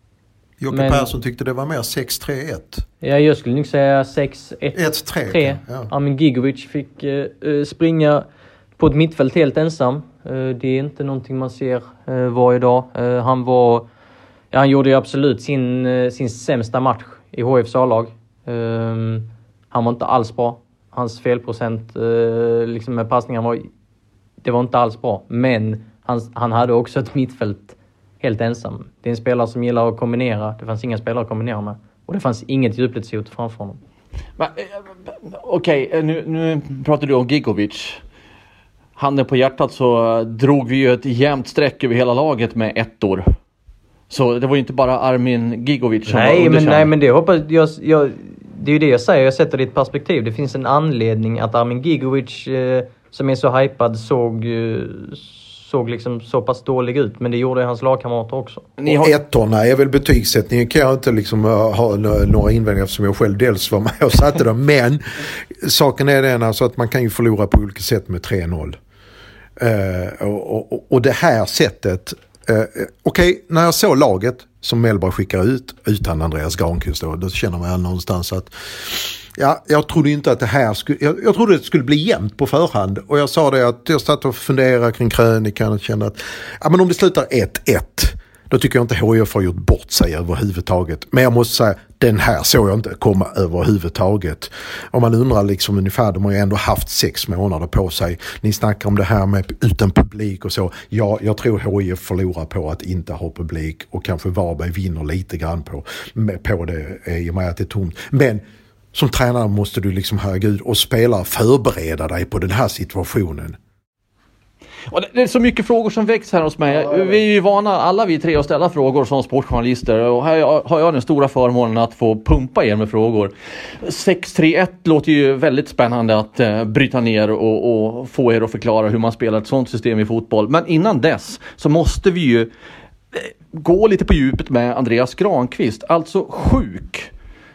Jocke Men- Persson tyckte det var mer 6-3-1. Ja, jag skulle nog säga 6-1. 1-3. 3. Ja. Amin Gigovic fick eh, eh, springa på ett mittfält helt ensam. Eh, det är inte någonting man ser eh, varje dag. Eh, han var... Ja, han gjorde ju absolut sin, eh, sin sämsta match i HFs A-lag. Ehm, han var inte alls bra. Hans felprocent liksom med passningar var... Det var inte alls bra. Men han, han hade också ett mittfält helt ensam. Det är en spelare som gillar att kombinera. Det fanns inga spelare att kombinera med. Och det fanns inget djupledshot framför honom. Men, eh, Okej, eh, nu, nu pratar du om Gigovic. Handen på hjärtat så drog vi ju ett jämnt streck över hela laget med ettor. Så det var ju inte bara Armin Gigovic som var Nej men, underkänd. nej, men det hoppas jag, jag... Det är ju det jag säger, jag sätter det i ett perspektiv. Det finns en anledning att Armin Gigovic, eh, som är så hypad, såg, eh, såg liksom så pass dålig ut. Men det gjorde hans lagkamrater också. Ni har, ettorna är väl betygssättningen kan jag inte liksom uh, ha några invändningar eftersom jag själv dels var med och satte dem. Men saken är den alltså att man kan ju förlora på olika sätt med 3-0. Eh, och, och, och det här sättet, eh, okej när jag såg laget som Mellberg skickar ut utan Andreas Granqvist då, då känner man någonstans att Ja, jag trodde inte att det här skulle, jag, jag trodde det skulle bli jämnt på förhand. Och jag sa det att jag satt och funderade kring krönikan och kände att ja, men om det slutar 1-1 då tycker jag inte HIF har gjort bort sig överhuvudtaget. Men jag måste säga, den här såg jag inte komma överhuvudtaget. Om man undrar liksom ungefär, de har ju ändå haft sex månader på sig. Ni snackar om det här med utan publik och så. Ja, jag tror HIF förlorar på att inte ha publik och kanske Varberg vinner lite grann på, på det eh, i och med att det är tomt. Men som tränare måste du liksom, herregud, och spelare förbereda dig på den här situationen. Det är så mycket frågor som väcks här hos mig. Vi är ju vana, alla vi tre, att ställa frågor som sportjournalister. Och här har jag den stora förmånen att få pumpa er med frågor. 6-3-1 låter ju väldigt spännande att eh, bryta ner och, och få er att förklara hur man spelar ett sånt system i fotboll. Men innan dess så måste vi ju eh, gå lite på djupet med Andreas Granqvist, alltså sjuk.